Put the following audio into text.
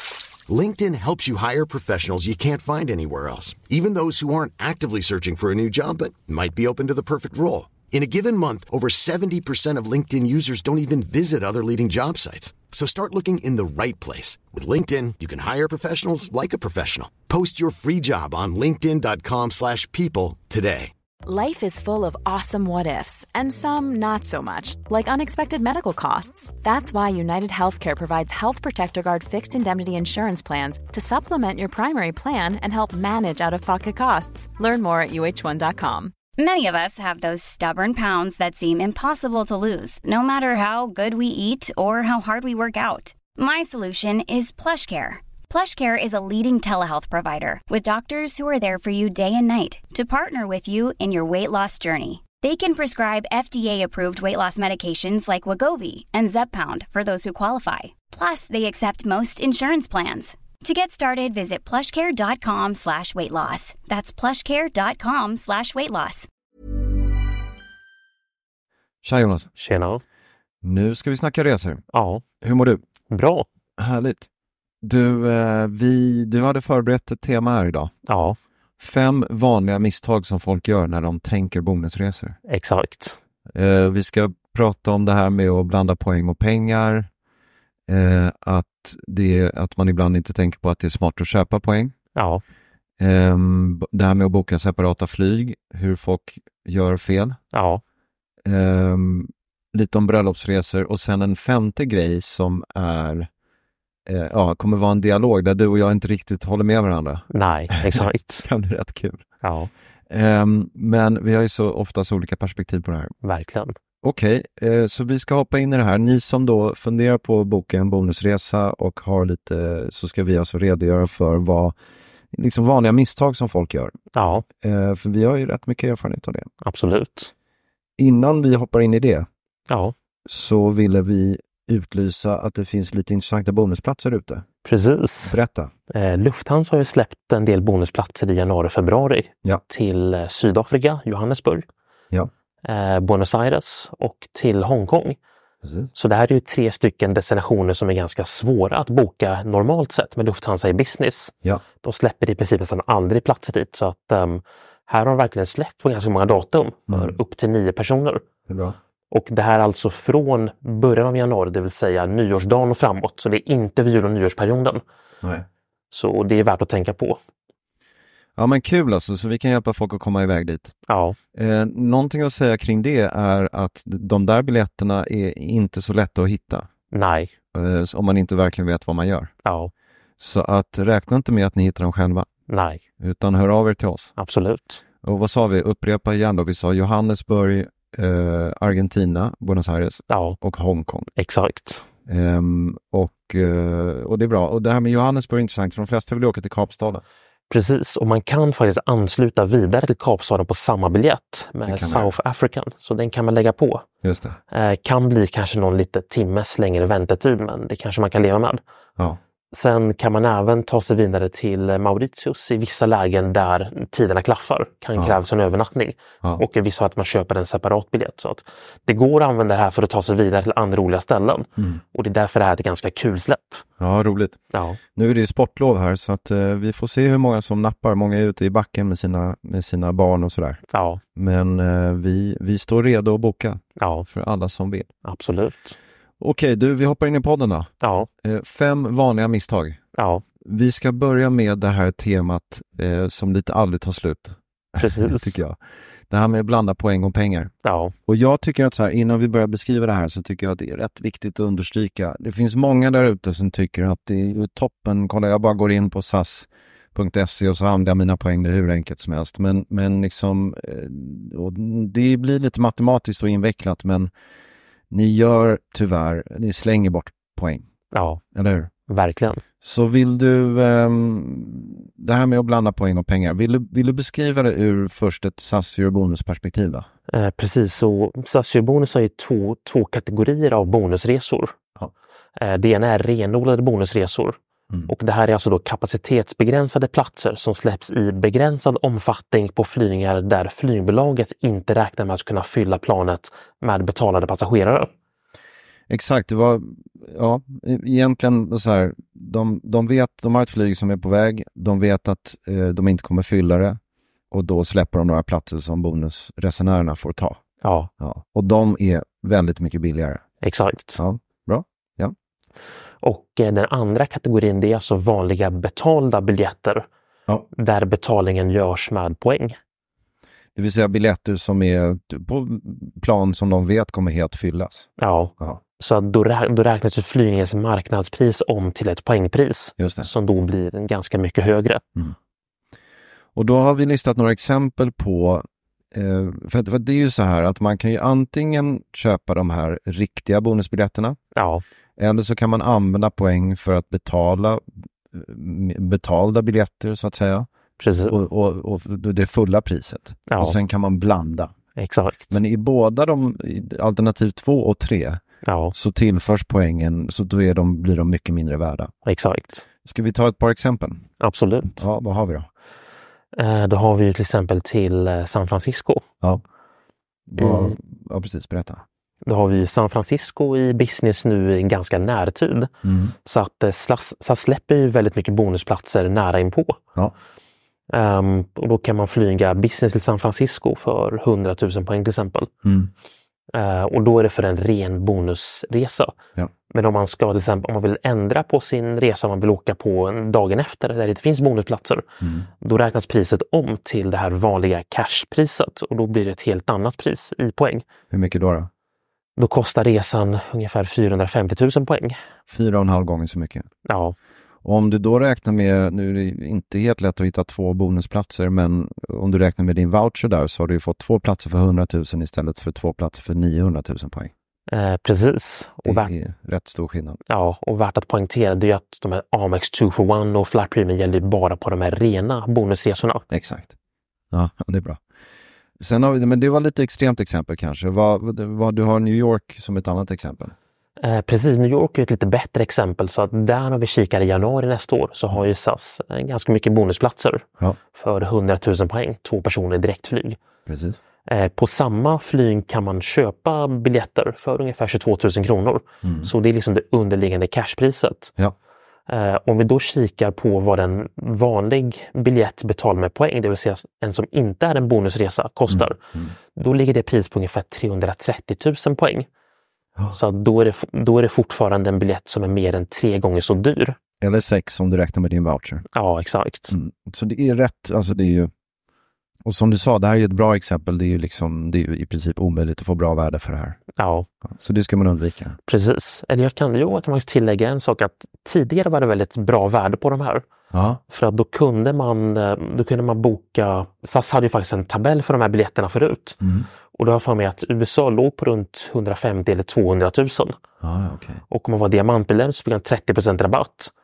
LinkedIn helps you hire professionals you can't find anywhere else, even those who aren't actively searching for a new job but might be open to the perfect role. In a given month, over 70% of LinkedIn users don't even visit other leading job sites. So start looking in the right place. With LinkedIn, you can hire professionals like a professional. Post your free job on linkedin.com/people slash people today. Life is full of awesome what ifs, and some not so much, like unexpected medical costs. That's why United Healthcare provides Health Protector Guard fixed indemnity insurance plans to supplement your primary plan and help manage out of pocket costs. Learn more at uh1.com. Many of us have those stubborn pounds that seem impossible to lose, no matter how good we eat or how hard we work out. My solution is PlushCare. PlushCare is a leading telehealth provider with doctors who are there for you day and night to partner with you in your weight loss journey. They can prescribe FDA-approved weight loss medications like Wagovi and Zepbound for those who qualify. Plus, they accept most insurance plans. To get started, visit plushcare.com slash weight loss. That's plushcare.com slash weight loss. Tja Jonas, Tjena. nu ska vi snacka resor. Ja, Hur mår du? bra. Härligt. Du, eh, vi, du hade förberett ett tema här idag. Ja, Fem vanliga misstag som folk gör när de tänker bonusresor. exakt. Eh, vi ska prata om det här med att blanda poäng och pengar. Eh, att, det, att man ibland inte tänker på att det är smart att köpa poäng. Ja, Eh, det här med att boka separata flyg, hur folk gör fel. ja, Ehm, lite om bröllopsresor och sen en femte grej som är, eh, ja, kommer vara en dialog där du och jag inte riktigt håller med varandra. nej, Det exakt. kan bli rätt kul. Ja, Ehm, men vi har ju så oftast olika perspektiv på det här. verkligen. Okej, eh, så vi ska hoppa in i det här. Ni som då funderar på att boka en bonusresa och har lite, så ska vi alltså redogöra för vad, liksom vanliga misstag som folk gör. Ja, Eh, för vi har ju rätt mycket erfarenhet av det. absolut. Innan vi hoppar in i det, Ja, så ville vi utlysa att det finns lite intressanta bonusplatser ute. precis. Berätta. Eh, Lufthansa har ju släppt en del bonusplatser i januari och februari Ja. till eh, Sydafrika, Johannesburg, Ja. eh, Buenos Aires och till Hongkong. Så det här är ju tre stycken destinationer som är ganska svåra att boka normalt sett med Lufthansa i business. Ja. De släpper i princip nästan aldrig platser dit så att ehm, här har de verkligen släppt på ganska många datum för Mm. upp till nio personer. Det är bra. Och det här alltså från början av januari, det vill säga nyårsdagen och framåt. Så det är inte vid jul och nyårsperioden. Nej. Så det är värt att tänka på. Ja men kul alltså, så vi kan hjälpa folk att komma iväg dit. Ja, Eh, någonting att säga kring det är att de där biljetterna är inte så lätta att hitta. nej, Eh, om man inte verkligen vet vad man gör. ja, Så att räkna inte med att ni hittar dem själva, nej, utan hör av er till oss. absolut. Och vad sa vi? Upprepa igen då. Vi sa Johannesburg, eh, Argentina, Buenos Aires Ja, och Hongkong. exakt. Ehm, och, eh, och det är bra. Och det här med Johannesburg är intressant, för de flesta vill ju åka till Kapstaden. Precis, och man kan faktiskt ansluta vidare till Kapstaden på samma biljett Det med kan South African. Så den kan man lägga på. Just det. Eh, kan bli kanske någon lite timmes längre väntetid, men det kanske man kan leva med. Ja. Sen kan man även ta sig vidare till Mauritius i vissa lägen där tiderna klaffar. Kan Ja. krävas en övernattning. Ja. Och i vissa fall att man köper en separat biljett. Så att det går att använda det här för att ta sig vidare till andra roliga ställen. Och det är därför det här är ett ganska kul släpp. Mm. ja, roligt. Ja, Nu är det ju sportlov här, så att, eh, vi får se hur många som nappar. Många är ute i backen med sina, med sina barn och sådär. ja, Men eh, vi, vi står redo att boka ja för alla som vill. absolut. Okej, du, vi hoppar in i podden då. Ja, Eh, fem vanliga misstag. ja, Vi ska börja med det här temat eh, som lite aldrig tar slut, precis. tycker jag. Det här med att blanda poäng och pengar. Ja, Och jag tycker att så här, innan vi börjar beskriva det här så tycker jag att det är rätt viktigt att understryka. Det finns många där ute som tycker att det är toppen. Kolla, jag bara går in på SAS.se och så använder jag mina poäng. Det är hur enkelt som helst. Men, men liksom, eh, och det blir lite matematiskt och invecklat, men ni gör tyvärr, ni slänger bort poäng. ja, Eller hur? verkligen. Så vill du, ehm, det här med att blanda poäng och pengar, vill du, vill du beskriva det ur först ett SAS och bonusperspektiv? Då? Eh, precis, så SAS-bonus har ju två, två kategorier av bonusresor. Ja. Mm. Eh, det ena är renodlade bonusresor Och det här är alltså då kapacitetsbegränsade platser som släpps i begränsad omfattning på flygningar där flygbolaget inte räknar med att kunna fylla planet med betalade passagerare. Exakt, det var, ja, e- egentligen så här, de, de vet, de har ett flyg som är på väg, de vet att eh, de inte kommer fylla det och då släpper de några platser som bonusresenärerna får ta. Ja, Ja. Och de är väldigt mycket billigare. exakt. Ja, bra. Och eh, den andra kategorin det är alltså vanliga betalda biljetter Ja. där betalningen görs med poäng. Det vill säga biljetter som är t- på plan som de vet kommer helt fyllas. Ja, Ja, så att då, rä- då räknas ju flygningens marknadspris om till ett poängpris just det. som då blir ganska mycket högre. Och då har vi listat några exempel på, eh, för, att- för att det är ju så här att man kan ju antingen köpa de här riktiga bonusbiljetterna Ja, eller så kan man använda poäng för att betala eh, m- betalda biljetter så att säga precis. och, och, och det fulla priset. Ja. Och sen kan man blanda. Exakt. Men i båda de, i alternativ två och tre, Ja, så tillförs poängen så då är de, blir de mycket mindre värda. exakt. Ska vi ta ett par exempel? Absolut. Ja, vad har vi då? Eh, Då har vi ju till exempel till eh, San Francisco. Ja, Eh, Mm. ja precis. Berätta. Då har vi San Francisco i business nu i ganska närtid. Mm. Så att eh, SAS, SAS släpper ju väldigt mycket bonusplatser nära inpå. Ja. Ehm, och då kan man flyga business till San Francisco för 100 000 poäng till exempel. Mm. Eh, och då är det för en ren bonusresa. Ja. Men om man ska till exempel, om man vill ändra på sin resa, om man vill åka på en- dagen efter där det inte finns bonusplatser, Mm. då räknas priset om till det här vanliga cashpriset och då blir det ett helt annat pris i poäng. Hur mycket då? då? Då kostar resan ungefär 450 000 poäng. Fyra och en halv gånger så mycket. Ja, Och om du då räknar med, nu är det inte helt lätt att hitta två bonusplatser, men om du räknar med din voucher där så har du ju fått två platser för 100 000 istället för två platser för 900 000 poäng. eh, precis. Det Och värt, är rätt stor skillnad. ja, och värt att poängtera det är ju att de här Amex 241 och Flat Premium gäller ju bara på de här rena bonusresorna. Exakt. Ja, ja, det är bra. Sen har vi, men det var lite extremt exempel kanske. Vad, vad, vad, du har New York som ett annat exempel. Eh, precis, New York är ett lite bättre exempel så att där när vi kikar i januari nästa år så har ju SAS eh, ganska mycket bonusplatser Ja. för 100 000 poäng, två personer i direktflyg. Precis. Eh, på samma flyg kan man köpa biljetter för ungefär 22 000 kronor. Så det är liksom det underliggande cashpriset. Ja. Eh, om vi då kikar på vad en vanlig biljett betald med poäng, det vill säga en som inte är en bonusresa, kostar. Då ligger det pris på ungefär 330 000 poäng. Så att då är, det, f- då är det fortfarande en biljett som är mer än tre gånger så dyr. Eller sex om du räknar med din voucher. Ja, exakt. Mm. Så det är rätt, alltså det är ju... Och som du sa, det här är ju ett bra exempel. Det är ju liksom, det är ju i princip omöjligt att få bra värde för det här. Ja, Så det ska man undvika. precis. Eller jag kan, jo, jag kan faktiskt tillägga en sak att tidigare var det väldigt bra värde på de här. Ja. För att då kunde man, eh, då kunde man boka, SAS hade ju faktiskt en tabell för de här biljetterna förut. Mm. Och då har jag för mig att USA låg på runt 150 eller 200 000. Ja, ja, okej. Och om man var diamantmedlem så fick man 30 rabatt.